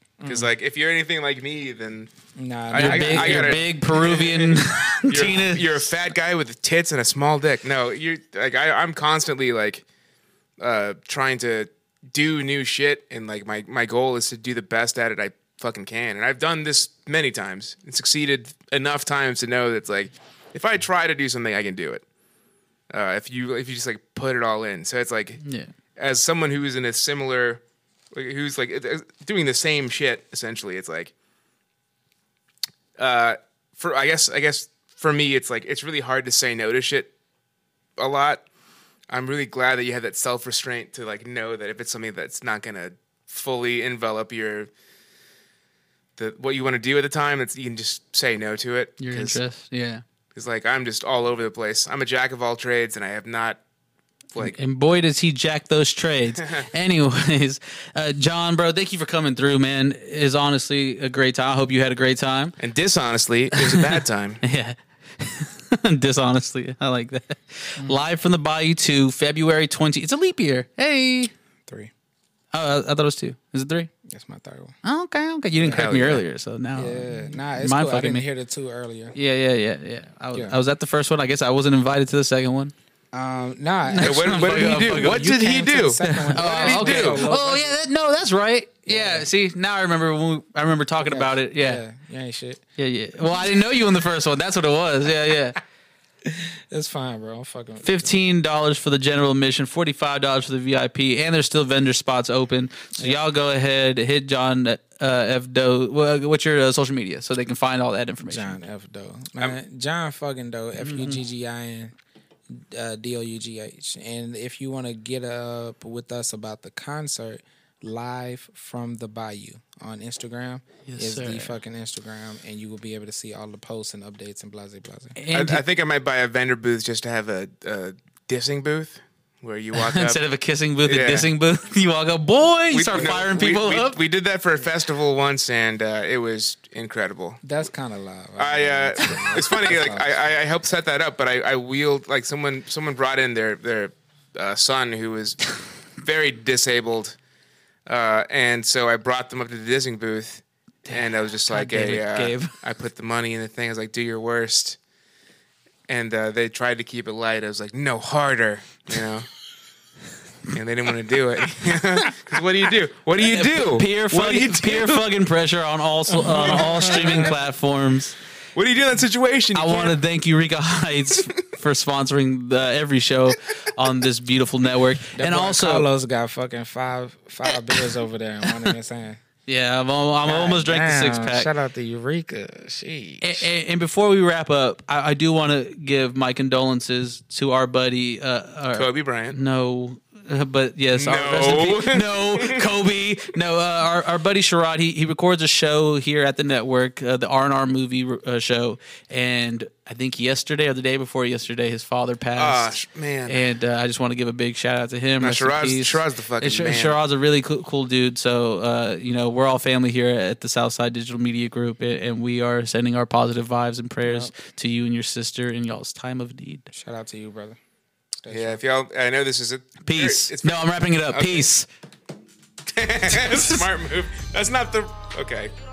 because like if you're anything like me then nah. I- nah. I- Big, you're gotta- big Peruvian you're, Tina. you're a fat guy with tits and a small dick no you're like I, I'm constantly like uh trying to do new shit and like my my goal is to do the best at it I fucking can and I've done this many times and succeeded enough times to know that's like if I try to do something I can do it uh, if you if you just like put it all in so it's like yeah. as someone who is in a similar, like, who's like uh, doing the same shit essentially, it's like, uh, for I guess I guess for me, it's like it's really hard to say no to shit a lot. I'm really glad that you have that self restraint to like know that if it's something that's not gonna fully envelop your the what you want to do at the time, it's you can just say no to it. Your 'Cause- interest. Yeah. Cause like I'm just all over the place. I'm a jack of all trades, and I have not like And boy, does he jack those trades. Anyways, uh, John, bro, thank you for coming through, man. It's honestly a great time. I hope you had a great time. and dishonestly, it was a bad time. Yeah. Dishonestly, I like that. Live from the Bayou 2, February 20. It's a leap year. Hey. three. Oh, I I thought it was two. Is it three? That's my third one. Oh, okay, okay. You didn't correct Hell me yeah. earlier, so now. Yeah. Nah. It's Mind cool. I fucking didn't me. hear the two earlier. Yeah, yeah, yeah, yeah. I was, Yeah. I was at the first one. I guess I wasn't invited to the second one. Um. Nah. Hey, What, what did he do? What did he do? Oh, did he okay. do? Oh, yeah. That, no, that's right. Yeah. See, now I remember. When we, I remember talking about it. Yeah, Yeah. you ain't shit. yeah, yeah, Well, I didn't know you in the first one. That's what it was. Yeah, yeah. It's fine, bro. I'm fucking. with you. Fifteen dollars for the general admission, forty five dollars for the VIP, and there's still vendor spots open. So y'all go ahead, hit John uh, F Doe. wha- What's your uh, social media so they can find all that information? John F. Doe. Man, John fucking Doe. F U G G I N uh, D O U G H. And if you want to get up with us about the concert, live from the Bayou on Instagram is the sir. fucking Instagram, and you will be able to see all the posts and updates and blase blase. I, And I think I might buy a vendor booth just to have a, a dissing booth where you walk up. instead of a kissing booth, Yeah. a dissing booth, you all go, boy, you start no, firing we- people we, up. We, did that for a festival once, and uh, it was incredible. That's kind of live. I uh, it's funny. Like I, I- I helped set that up, but I, I wheeled like someone someone brought in their their uh, son who was very disabled, uh, and so I brought them up to the dissing booth, and I was just like, damn hey, it, uh, Gabe." I put the money in the thing. I was like, do your worst, and uh, they tried to keep it light. I was like, no harder, you know. And they didn't want to do it. 'Cause what do you do? What do you do? Peer what do you fucking, do? peer fucking pressure on all so- on all streaming platforms. What do you do in that situation? You I can't- want to thank Eureka Heights for sponsoring the, every show on this beautiful network, and Boy, also Carlos got fucking five five beers over there and one in his hand. yeah, I'm, al- I'm almost drank the Damn, six pack. Shout out to Eureka. Sheesh. A- a- And, before we wrap up, I, I do want to give my condolences to our buddy. Uh, our, Kobe Bryant. No, uh, but yes, our- No. rest in peace. no, Kobe. No, uh, our our buddy Sherrod. He he records a show here at the network, uh, the R and R movie uh, show, and I think yesterday or the day before yesterday, his father Ah, passed. sh- man. And uh, I just want to give a big shout out to him. No, Rest in Sherrod's- peace. Sherrod's the fucking And Sher- man. Sherrod's a really cool, cool dude. So uh, you know, we're all family here at the Southside Digital Media Group, and, and we are sending our positive vibes and prayers to you and your sister in y'all's time of need. Shout out to you, brother. Yeah, if y'all, I know this is a Peace. It's no, I'm wrapping it up. Peace. smart move. That's not the okay.